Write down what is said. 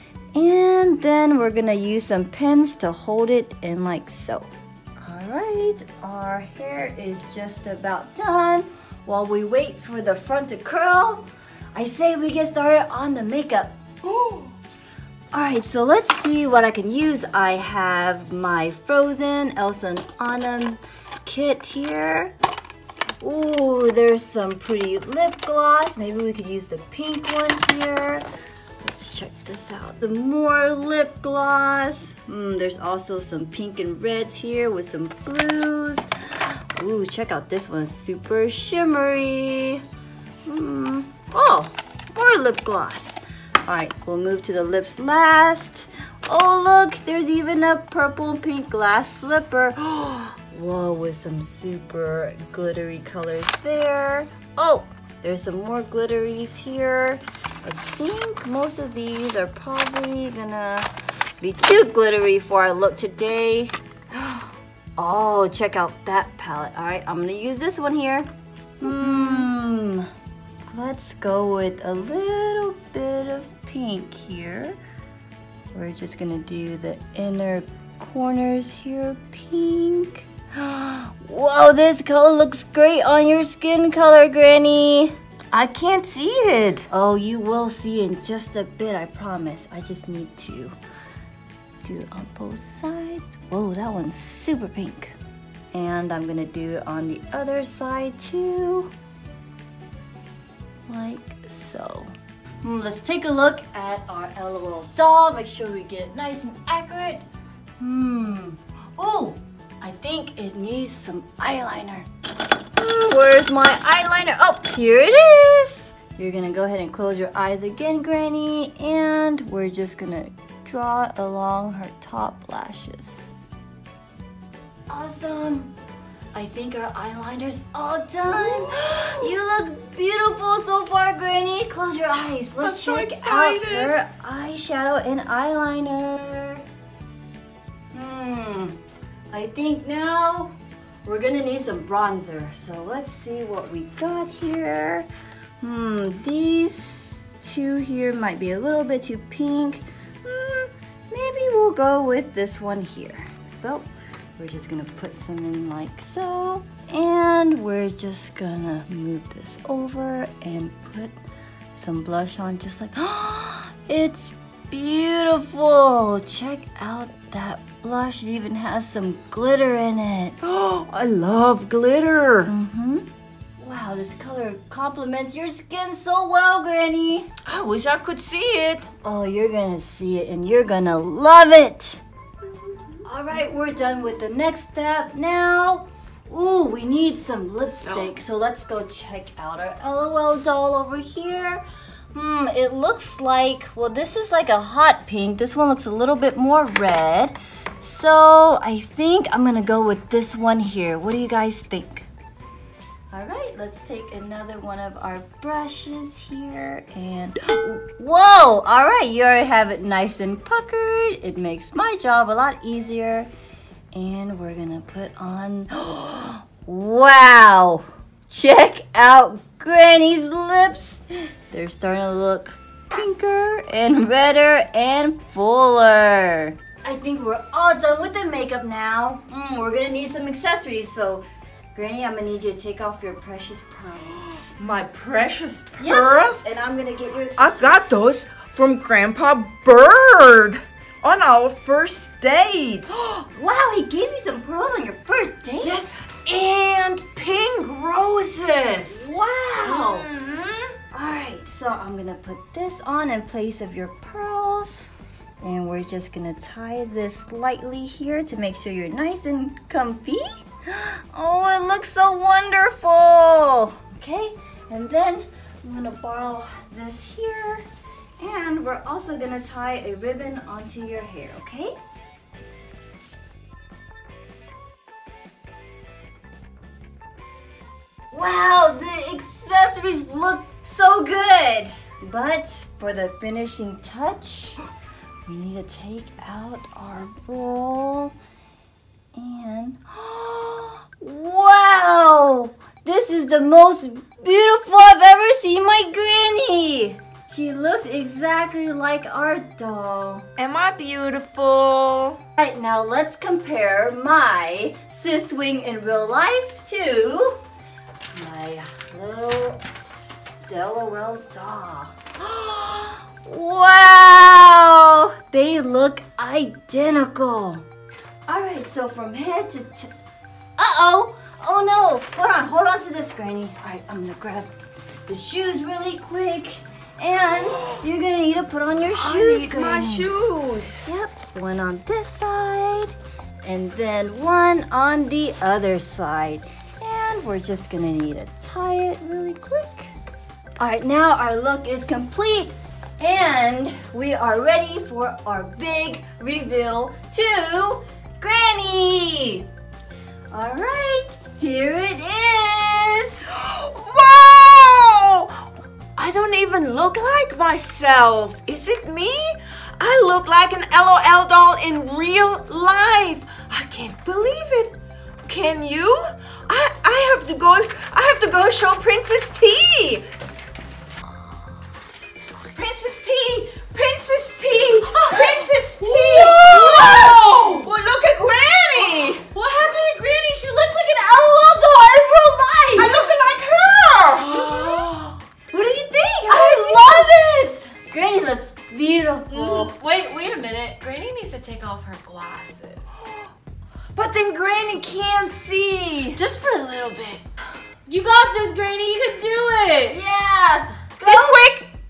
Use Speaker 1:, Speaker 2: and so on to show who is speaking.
Speaker 1: And then we're gonna use some pins to hold it in like so. All right, our hair is just about done. While we wait for the front to curl, I say we get started on the makeup. All right, so let's see what I can use. I have my Frozen Elsa and Anna kit here. Ooh, there's some pretty lip gloss. Maybe we could use the pink one here. Let's check this out. The more lip gloss. Mm, there's also some pink and reds here with some blues. Ooh, check out this one. Super shimmery. Mm. Oh, more lip gloss. All right, we'll move to the lips last. Oh, look, there's even a purple and pink glass slipper. Whoa, with some super glittery colors there. Oh, there's some more glitteries here. I think most of these are probably gonna be too glittery for our look today. Oh, check out that palette. All right, I'm gonna use this one here. Hmm. Let's go with a little bit of pink here. We're just gonna do the inner corners here, pink. Whoa, this color looks great on your skin color, Granny.
Speaker 2: I can't see it.
Speaker 1: Oh, you will see in just a bit, I promise. I just need to do it on both sides. Whoa, that one's super pink. And I'm gonna do it on the other side too. Like so. Hmm, let's take a look at our LOL doll. Make sure we get nice and accurate. Hmm. Oh, I think it needs some eyeliner. Where's my eyeliner? Oh, here it is. You're gonna go ahead and close your eyes again, Granny, and we're just gonna draw along her top lashes. Awesome. I think our eyeliner's all done. you look beautiful so far, Granny. Close your eyes. Let's
Speaker 2: I'm so
Speaker 1: check out
Speaker 2: excited.
Speaker 1: her eyeshadow and eyeliner. Hmm. I think now we're gonna need some bronzer. So let's see what we got here. Hmm, these two here might be a little bit too pink. Hmm, maybe we'll go with this one here. So we're just gonna put some in like so. And we're just gonna move this over and put some blush on just like, it's beautiful. Check out that blush. It even has some glitter in it.
Speaker 2: Oh, I love glitter.
Speaker 1: Mm-hmm. Wow, this color complements your skin so well, Granny.
Speaker 2: I wish I could see it.
Speaker 1: Oh, you're gonna see it and you're gonna love it. All right, we're done with the next step now. Ooh, we need some lipstick. So let's go check out our LOL doll over here. Hmm, it looks like, well, this is like a hot pink. This one looks a little bit more red. So I think I'm gonna go with this one here. What do you guys think? All right, let's take another one of our brushes here and whoa! All right, you already have it nice and puckered. It makes my job a lot easier. And we're gonna put on, wow! Check out Granny's lips. They're starting to look pinker and redder and fuller. I think we're all done with the makeup now. Mm, we're gonna need some accessories, so Granny, I'm gonna need you to take off your precious pearls.
Speaker 2: My precious
Speaker 1: Yep,
Speaker 2: pearls.
Speaker 1: And I'm gonna get your
Speaker 2: I got those from Grandpa Bird on our first date.
Speaker 1: wow, he gave you some pearls on your first date?
Speaker 2: yes, and pink roses.
Speaker 1: So I'm gonna put this on in place of your pearls. And we're just gonna tie this lightly here to make sure you're nice and comfy. Oh, it looks so wonderful. Okay, and then I'm gonna borrow this here. And we're also gonna tie a ribbon onto your hair, okay? Wow, the accessories look so good. But for the finishing touch, we need to take out our roll and wow, this is the most beautiful I've ever seen my granny. She looks exactly like our doll.
Speaker 2: Am I beautiful?
Speaker 1: Right now, let's compare my Sis Swing in real life to my little Stella doll. wow! They look identical. All right, so from head to uh-oh! Oh no! Hold on, hold on to this, Granny. All right, I'm gonna grab the shoes really quick. And you're gonna need to put on your shoes, I
Speaker 2: need my
Speaker 1: Granny.
Speaker 2: shoes.
Speaker 1: Yep, one on this side, and then one on the other side. And we're just gonna need to tie it really quick. All right, now our look is complete, and we are ready for our big reveal to Granny. All right, here it is.
Speaker 2: Wow! I don't even look like myself. Is it me? I look like an LOL doll in real life. I can't believe it. Can you? I I have to go. I have to go show Princess T. Princess T. Princess T. Princess T.
Speaker 3: Whoa!
Speaker 2: Well, look at Granny.
Speaker 3: What happened to Granny? She looks like an LOL doll in real life.
Speaker 2: I look like her.
Speaker 3: what do you think?
Speaker 1: I love it. Granny looks beautiful.
Speaker 3: Mm, Wait, wait a minute. Granny needs to take off her glasses.
Speaker 2: But then Granny can't see.
Speaker 3: Just for a little bit. You got this, Granny. You can do it.
Speaker 1: Yeah. Go.
Speaker 2: It's quick.